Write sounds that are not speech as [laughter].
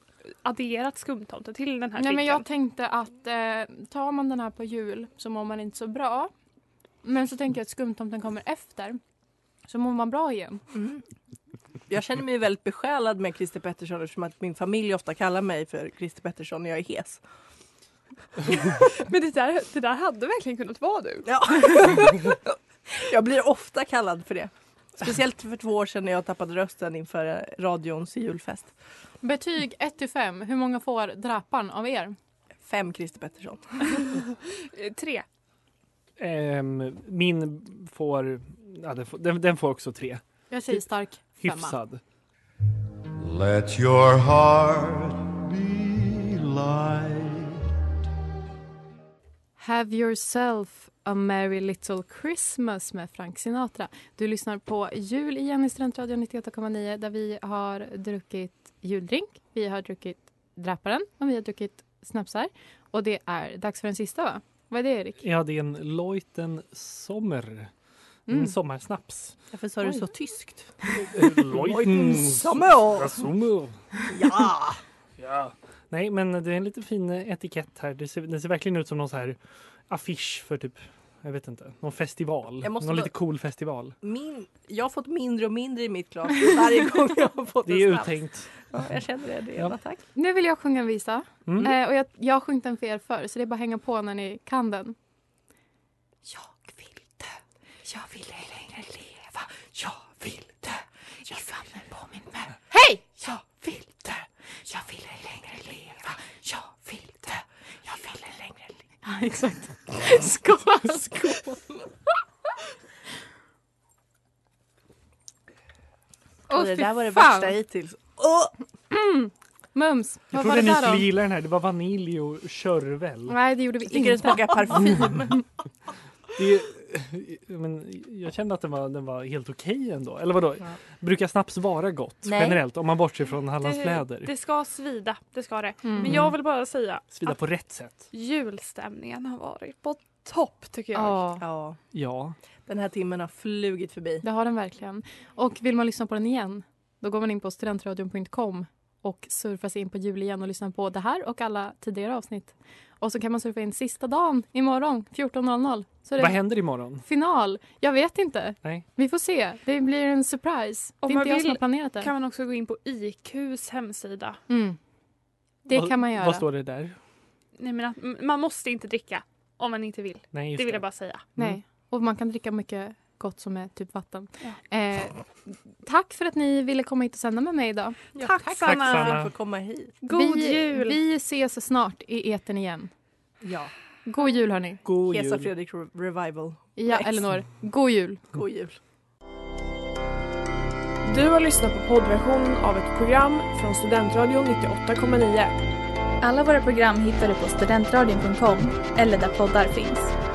adderat skumtomten till den här Nej, men jag drinken. tänkte att eh, tar man den här på jul så mår man inte så bra. Men så tänker jag att skumtomten kommer efter. Så mår man bra igen. Mm. Jag känner mig väldigt besjälad med Christer Pettersson eftersom att min familj ofta kallar mig för Christer Pettersson när jag är hes. Men det där, [laughs] det där hade verkligen kunnat vara du. Ja. jag blir ofta kallad för det. Speciellt för två år sedan när jag tappade rösten inför radions julfest. Betyg 1-5. Hur många får drapan av er? Fem Christer Pettersson. Eh, tre. Ehm, min får, ja, den, får den, den får också tre. Jag säger stark femma. Hyfsad. Let your heart be light. Have yourself a merry little Christmas med Frank Sinatra. Du lyssnar på Jul igen i Studentradion 98,9 där vi har druckit juldrink, vi har druckit Dräparen och vi har druckit snapsar. Och det är dags för den sista, va? Vad är det, Erik? Ja, det är en Leuten Sommer. En Mm. sommarsnaps. Varför sa du Oj. så tyskt? Leuten Sommer. Sommer. Ja! ja! Nej, men det är en lite fin etikett här. Det ser, det ser verkligen ut som någon så här affisch för typ, jag vet inte, någon festival. Jag måste någon bara- lite cool festival. Min, jag har fått mindre och mindre i mitt glas [laughs] varje gång jag har fått Det är en snaps. uttänkt. Ja, jag känner det redan. Ja. Tack. Nu vill jag sjunga en visa. Mm. Eh, och jag, jag har sjungit den för er förr, så det är bara att hänga på när ni kan den. Jag vill dö, jag vill ej längre leva Jag vill dö i famnen på min mö Hej! Jag vill dö, jag vill ej längre leva Jag vill dö, jag vill ej längre leva [laughs] Ja, exakt. Skål! Skål! Åh, det fy där var det fan. värsta hittills. Åh! Mums, Jag vad var trodde det ni där skulle om? gilla den här. Det var vanilj och körvel. Nej, det gjorde vi Jag inte. tycker den [laughs] smakar parfym. Det är, men jag kände att den var, den var helt okej ändå. Eller vadå? Ja. Brukar snaps vara gott Nej. generellt om man bortser från Det, Hallandsfläder? det ska svida, det ska det. Mm. Men jag vill bara säga Svida att på rätt sätt. julstämningen har varit på topp tycker jag. Ja. Ja, Ja. den här timmen har flugit förbi. Det har den verkligen. Och vill man lyssna på den igen, då går man in på studentradion.com och surfar sig in på jul igen och lyssnar på det här och alla tidigare avsnitt. Och så kan man surfa in sista dagen imorgon 14.00. Så är det Vad händer imorgon? Final. Jag vet inte. Nej. Vi får se. Det blir en surprise. Om det är man inte jag som vill har planerat det. Kan man också gå in på IQs hemsida. Mm. Det Vad- kan man göra. Vad står det där? Nej, men att, m- man måste inte dricka om man inte vill. Nej, just det vill jag bara säga. Mm. Nej. Och man kan dricka mycket gott som är typ vatten. Ja. Eh, tack för att ni ville komma hit och sända med mig idag. tack, Sanna. Sanna. För att få komma hit. God vi, jul! Vi ses snart i etern igen. Ja. God jul hörni. God Hesa jul. Fredrik Re- Revival. Ja, Yes. Elinor. God jul. God jul. Du har lyssnat på poddversionen av ett program från Studentradion 98,9. Alla våra program hittar du på studentradion.com eller där poddar finns.